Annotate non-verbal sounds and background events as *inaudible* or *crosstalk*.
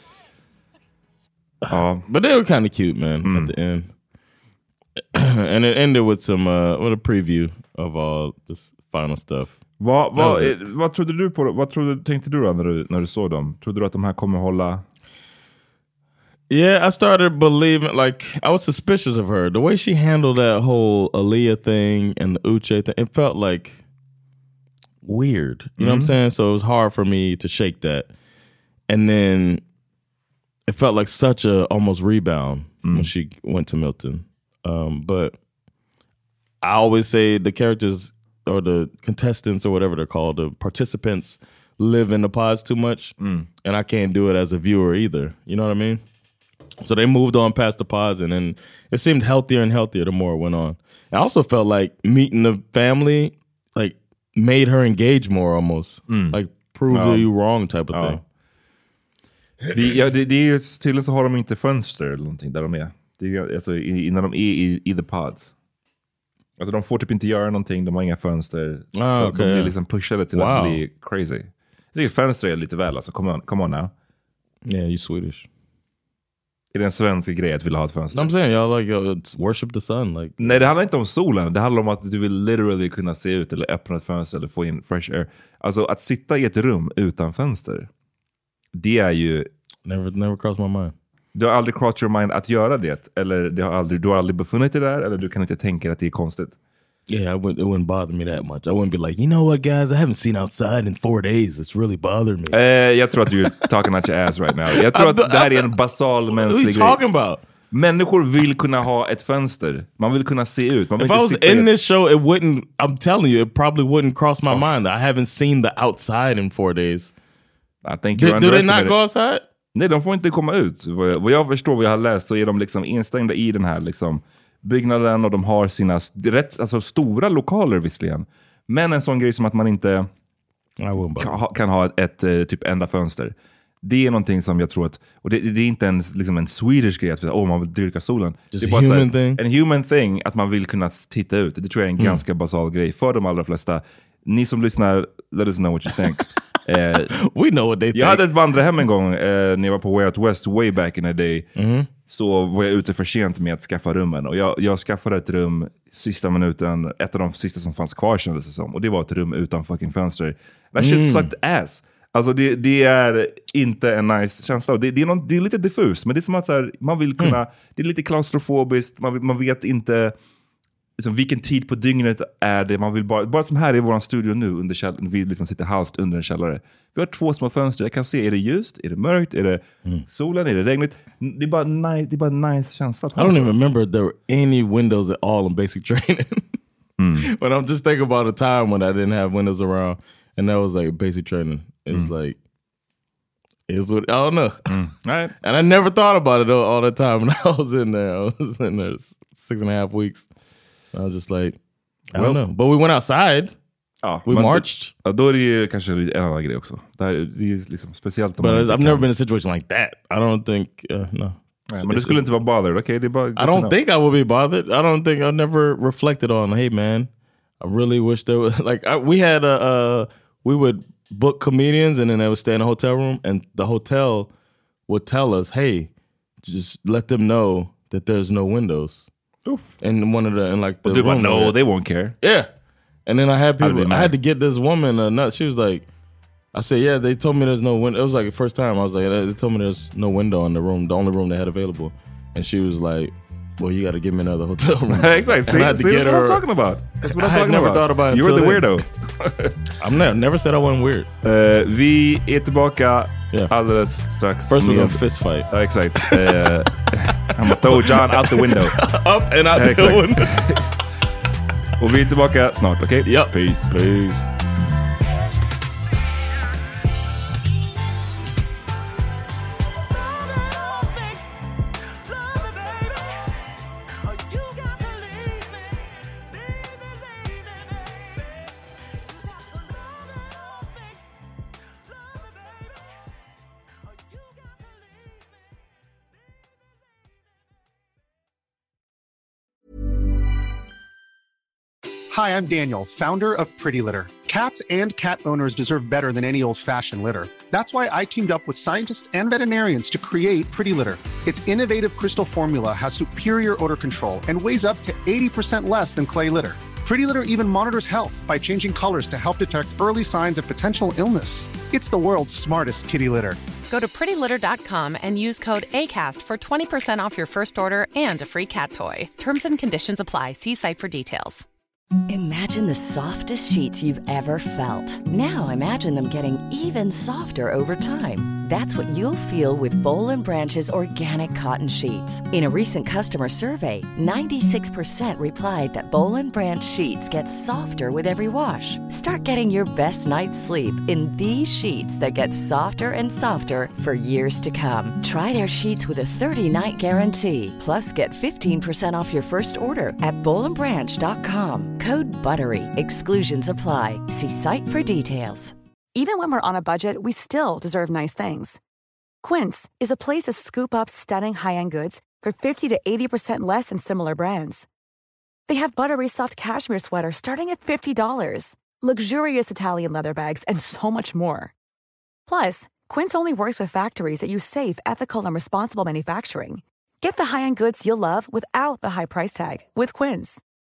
ja. But they were kind of cute, man, Mm. at the end. *laughs* and it ended with some uh, with a preview of all this final stuff. Vad, vad, it. vad trodde du på? Vad trodde, tänkte du när du, när du såg dem? Trodde du att de här kommer hålla? Yeah, I started believing like I was suspicious of her. The way she handled that whole Aaliyah thing and the Uche thing, it felt like weird. You know what I'm Mhm. saying? So it was hard for me to shake that. And then it felt like such a almost rebound when she went to Milton. Um, but I always say the characters or the contestants or whatever they're called, the participants live in the pods too much. And I can't do it as a viewer either. You know what I mean? So they moved on past the pause, and then it seemed healthier and healthier the more it went on. I also felt like meeting the family like made her engage more almost, like prove Ja. you wrong type of Ja. thing. *laughs* Vi, ja, det, det är tydligen så har de inte fönster eller någonting där de är. Det är alltså, i, i- när de är i, i the pods. Alltså de får typ inte göra någonting, de har inga fönster. Ah, okej, de blir liksom pushade till Wow. att bli crazy. Jag tycker fönster är lite väl alltså, come on, come on now. Yeah, you Swedish. Är det en svensk grej att vilja ha ett fönster? I'm saying y'all like uh, it's worship the sun. Like Nej, det handlar inte om solen. Det handlar om att du vill literally kunna se ut eller öppna ett fönster eller få in fresh air. Alltså att sitta i ett rum utan fönster. Det är ju... Never, never crossed my mind. Du har aldrig crossed your mind att göra det? Eller det har aldrig, du har aldrig befunnit dig där? Eller du kan inte tänka dig att det är konstigt? Yeah, I wouldn't, it wouldn't bother me that much. I wouldn't be like, you know what, guys, I haven't seen outside in four days. It's really bothering me. Eh, jag tror att du är talking out your ass right now. Jag tror att det här är en basal What are mänsklig you talking about? Människor vill kunna ha ett fönster. Man vill kunna se ut. Man vill If I was in this show, it wouldn't. I'm telling you, it probably wouldn't cross my mind. I haven't seen the outside in four days. I think Do, you're do they not go outside? Nej, de får inte komma ut. Vad jag, vad jag förstår, vad jag har läst, så är de liksom instängda i den här liksom, byggnaden och de har sina rätt, alltså, stora lokaler visserligen. Men en sån grej som att man inte kan, ha- kan ha ett, ett eh, typ enda fönster. Det är någonting som jag tror att, och det, det är inte en, liksom en Swedish grej att oh, man vill dyrka solen. Just det är bara här, human thing. En human thing, att man vill kunna titta ut. Det tror jag är en Mm. ganska basal grej för de allra flesta. Ni som lyssnar, let us know what you think. *laughs* eh, We know what they jag think. hade ett vandrarhem en gång eh, när jag var på Way Out West way back in the day. Mhm. Så var jag ute för sent med att skaffa rummen. Och jag, jag skaffade ett rum sista minuten, ett av de sista som fanns kvar kändes det som. Och det var ett rum utan fucking fönster. That shit Mm. sucked ass. Alltså det, det är inte en nice känsla. Det, det, är någon, det är lite diffust, men det är som att här, man vill kunna, Mm. det är lite klaustrofobiskt, man, man vet inte liksom, vilken tid på dygnet är det. Man vill bara, bara som här i vår studio nu, under käll- vi liksom sitter halvt under en källare. Vi har två små fönster, jag kan se, är det ljust, är det mörkt, är det solen, är det regnigt? Det är bara nice, det är bara en nice känsla. I don't even remember there were any windows at all in basic training. *laughs* But I'm just thinking about a time when I didn't have windows around, and that was like basic training. It's like it's what I don't know. Right. And I never thought about it all, all the time when I was in there. I was in there six and a half weeks. I was just like, I Well- don't know. But we went outside. Ja, we marched. Ja, då är det ju kanske en annan grej också. Det, här, det är ju liksom speciellt But I've inte never been in a situation like that. I don't think, uh, no. Nej, men du skulle inte vara bothered, okej? Det är bara I don't think I would be bothered. I don't think I never reflected on. Hey, man, I really wish there was *laughs* like I, we had a uh, we would book comedians and then they would stay in a hotel room, and the hotel would tell us, hey, just let them know that there's no windows. Oof. And one of the and like the But they room no, there. they won't care. Yeah. And then I had I'd be people. I mad. had to get this woman a nut. She was like, I said, yeah. They told me there's no window. It was like the first time I was like, they told me there's no window in the room, the only room they had available. And she was like, well, you got to give me another hotel room. *laughs* exactly. And See, I had to see that's get what I'm talking about. That's what I I'm had talking never about. thought about it You were the until weirdo. *laughs* I'm never never said I wasn't weird. Eh, vi är tillbaka Yeah. alldeles strax. First we're med- gonna fist fight. Ja, exakt. *laughs* Uh, I'm gonna throw Jon out the window. Up and out Ja, the exakt. window. Och vi är tillbaka snart, okej? Ja. Peace. Peace. Hi, I'm Daniel, founder of Pretty Litter. Cats and cat owners deserve better than any old fashioned litter. That's why I teamed up with scientists and veterinarians to create Pretty Litter. Its innovative crystal formula has superior odor control and weighs up to 80% less than clay litter. Pretty Litter even monitors health by changing colors to help detect early signs of potential illness. It's the world's smartest kitty litter. Go to prettylitter.com and use code ACAST for 20% off your first order and a free cat toy. Terms and conditions apply. See site for details. Imagine the softest sheets you've ever felt. Now imagine them getting even softer over time. That's what you'll feel with Boll and Branch's organic cotton sheets. In a recent customer survey, 96% replied that Bowl and Branch sheets get softer with every wash. Start getting your best night's sleep in these sheets that get softer and softer for years to come. Try their sheets with a 30-night guarantee. Plus, get 15% off your first order at bollandbranch.com. Code BUTTERY. Exclusions apply. See site for details. Even when we're on a budget, we still deserve nice things. Quince is a place to scoop up stunning high-end goods for 50 to 80% less than similar brands. They have buttery soft cashmere sweaters starting at $50, luxurious Italian leather bags, and so much more. Plus, Quince only works with factories that use safe, ethical, and responsible manufacturing. Get the high-end goods you'll love without the high price tag with Quince.